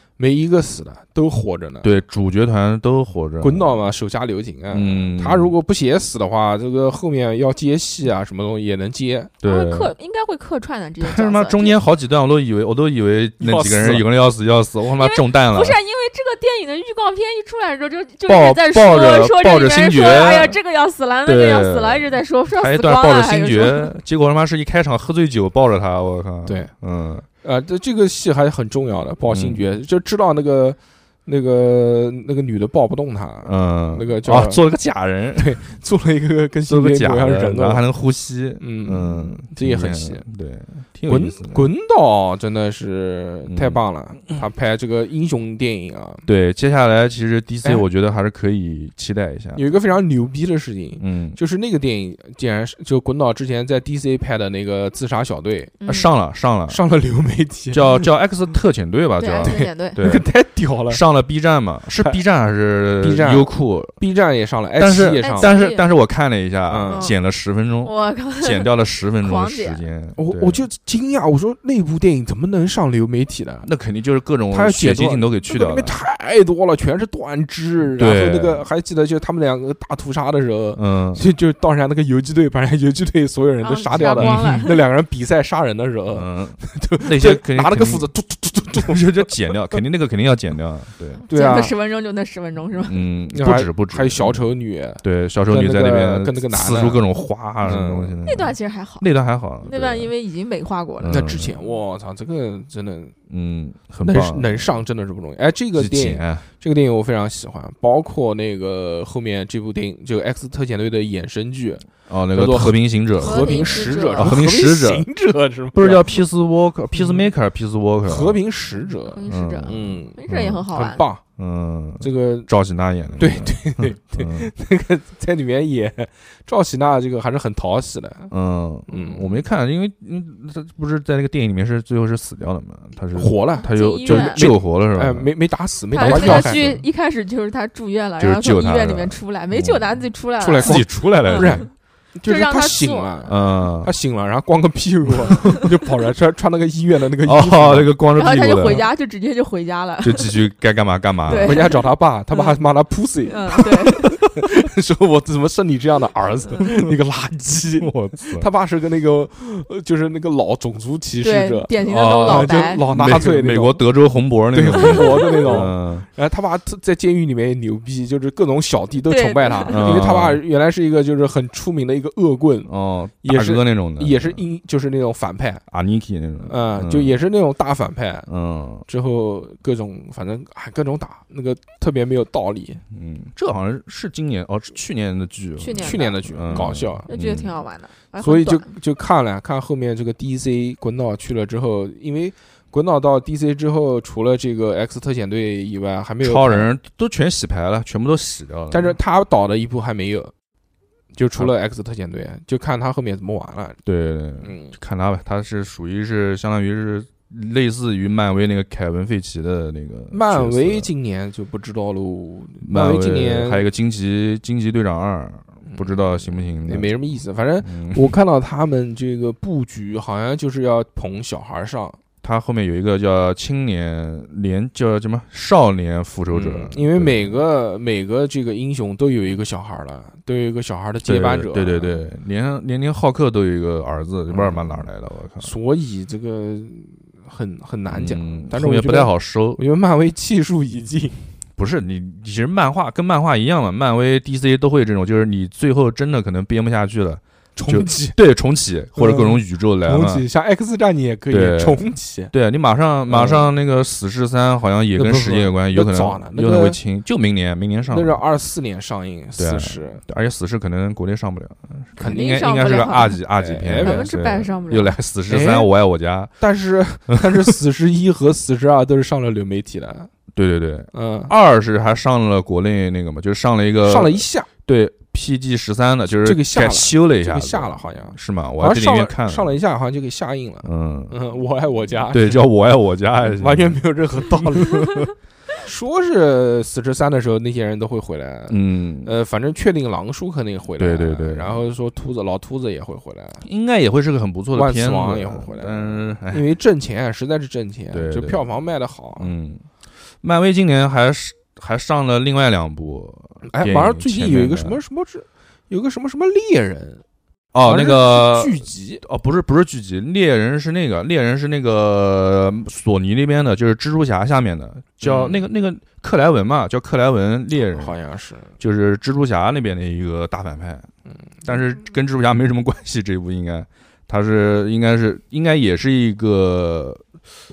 没一个死的，都活着呢。，对，主角团都活着，滚，倒嘛，手下留情啊！嗯，他如果不写死的话，这个后面要接戏啊，什么东西也能接。他会对，客应该会客串的这些角但是 他色。妈中间好几段我都以为，我都以为那几个要人死有个人要死要死，我他妈因为中弹了。不是因为这个电影的预告片一出来之后，就就一抱直在抱着说说抱着这里星面爵说，哎呀，这个要死了，那个对要死了，一直在说说还有一死段光抱着了，还星有爵说， 结果他妈是一开场喝醉酒抱着他，我靠！对，呃嗯，啊，这这个戏还是很重要的，报星爵就知道那个那个那个女的抱不动他，嗯，那个叫啊，做了个假人， 做了一个跟做新 个边假国一样的人人，然后还的，能呼吸，嗯嗯，这也很细。对，挺有滚意思的。滚岛真的是嗯太棒了，他拍这个英雄电影啊，对，接下来其实 DC 哎我觉得还是可以期待一下。有一个非常牛逼的事情，嗯，就是那个电影竟然是就滚岛之前在 DC 拍的那个自杀小队嗯啊上了上了，上了流媒体，叫叫 X 特遣队吧，对叫啊，对 对那对个，太屌了上了 B 站嘛，是 B 站还 是 B 站优酷？ ，B 站也上了，但是 X 哎也上哎了，但是但是我看了一下，啊嗯剪了十分钟，我靠，剪掉了十分钟狂的时剪间。我对我就惊讶，我说那部电影怎么能上流媒体呢？那肯定就是各种他要血剪腥多镜头给去掉那个了里面。太多了，全是断肢，然对后那个还记得就是他们两个大屠杀的时候，嗯， 就就当时那个游击队把人家游击队所有人然都后杀掉了，光了， 那两个人比赛杀人的时候， 嗯，就那些肯定拿了个斧肯子，定突突突突突， 就就剪掉，肯定那个肯定要剪掉。 对，对啊，十分钟就那十分钟是吧？嗯，那不还止不止，还有小丑女，对小丑女在那边跟那个跟那个男的撕出各种花啊什么东西的。嗯那段其实还好，那段还好，那段因为已经美化过了嗯。在之前，我操，这个真的嗯很能棒，能上真的是不容易。哎，这这个电影，这个电影我非常喜欢，包括那个后面这部电影就《X 特遣队》的衍生剧哦那叫个做和平行者《和平使者》啊什么和平使 者和平行者是吗？啊不是叫 Peace Walker Peace Maker Peace Walker 和平使者和，平使者，嗯，没事也很好玩很。棒。嗯这个 赵喜娜演的嗯对对对， 对对在里面演赵喜娜这个还是很讨喜的，嗯嗯嗯我没看，因为嗯他不是在那个电影里面是最后是死掉的嘛，他是活了，嗯他又进医就院救活了是吧？哎，没没打死，没他打完死全那看个剧一开始就是他住院了，就是然后从救医他院是里吧面出来，没救他自己出来了，出来自己出来了 不是，就是就让他他醒做了，嗯他醒了，然后光个屁 股就跑出来，穿穿那个医院的那个衣服，哦那个光着然后屁他股就回的家，就直接就回家 了。就继续该干嘛干嘛，对回家找他爸，他爸骂他 pussy， 嗯，对，说我怎么生你这样的儿子，嗯你个垃圾。 我操他爸是个那个，呃就是那个老种族歧视对者，，典型的那种哦老啊，就白，老美纳粹那美种国德州红脖那对种，红脖的那种。嗯然后他爸特在监狱里面也牛逼，就是各种小弟都对崇拜他，嗯因为他爸原来是一个就是很出名的一个恶棍，哦，也大是哥那种的，也是英就是那种反派，阿尼基那种，嗯，就也是那种大反派。嗯之后各种反正啊各种打，那个特别没有道理。嗯，这好像是今年哦，是去年的剧，去去年的剧嗯搞笑，就觉得挺好玩的，还很所以就短就看了看后面这个 DC 滚岛去了之后，因为滚岛到 DC 之后，除了这个 X 特遣队以外，还没有超，人嗯都全洗牌了，全部都洗掉了，但是他导的一部还没有，就除嗯了 X 特遣队，就看他后面怎么玩了。对对对，嗯，看他吧，他是属于是相当于是类似于漫威那个凯文费奇的那个漫威角色今年就不知道喽，漫漫威今年嗯还有一个惊奇惊奇队长二，不知道行不行的，也没什么意思，反正。嗯。 我看到他们这个布局，好像就是要捧小孩上，他后面有一个叫青年连叫什么少年复仇者嗯，因为对每个每个这个英雄都有一个小孩了，都有一个小孩的接班者，啊嗯对对对，连连连浩克都有一个儿子，不知道他妈哪儿来的，我靠，所以这个很很难讲，嗯但是后我面觉不得太。好收我。觉得漫威技术已尽，不是你，你其实漫画跟漫画一样嘛，漫威、DC 都会这种，就是你最后真的可能编不下去了，重启，对，重启或者各种宇宙来重了。启，像 X 战警也可对以重启，对你马上马上那个《死侍三》好像也那跟不时间有关，不有可那早了能那有可能个会清，就明年明年上那。是二四年上映，对啊四十对而且《死侍》可能国内上不了，肯定应该上应该不是个了二级二级对片百吧，分之对百上不了又来《死侍哎》，三我爱我家。但是 但是死十一和死十二都是上了流媒体的，对对对，嗯，二是还上了国内那个嘛，就是上了一个上了一下，对 PG 十三的，就是这个下改了修了一这下个子，下了好像，是吗？我好像还去里上面了看上了一下，好像就给下映了。嗯，嗯，我爱我家，对，叫我爱我家，完全没有任何道理。说是死侍三的时候，那些人都会回来。嗯，呃，反正确定狼叔肯定回来，对对对然后说秃子老秃子也会回来，应该也会是个很不错的万片磁子，王也会回来嗯，哎因为挣钱啊实在是挣钱，对就对票房卖的好。嗯，漫威今年还是还上了另外两部哎，电影马上最近有一个什前面么的什么是有个什么什么猎人哦，好像那是个剧集，哦，不是不是剧集，猎人是那个猎人是那个索尼那边的，就是蜘蛛侠下面的，叫嗯那个那个克莱文嘛，叫克莱文猎人，好像是就是蜘蛛侠那边的一个大反派，嗯，但是跟蜘蛛侠没什么关系。这一部应该，他是应该是应该也是一个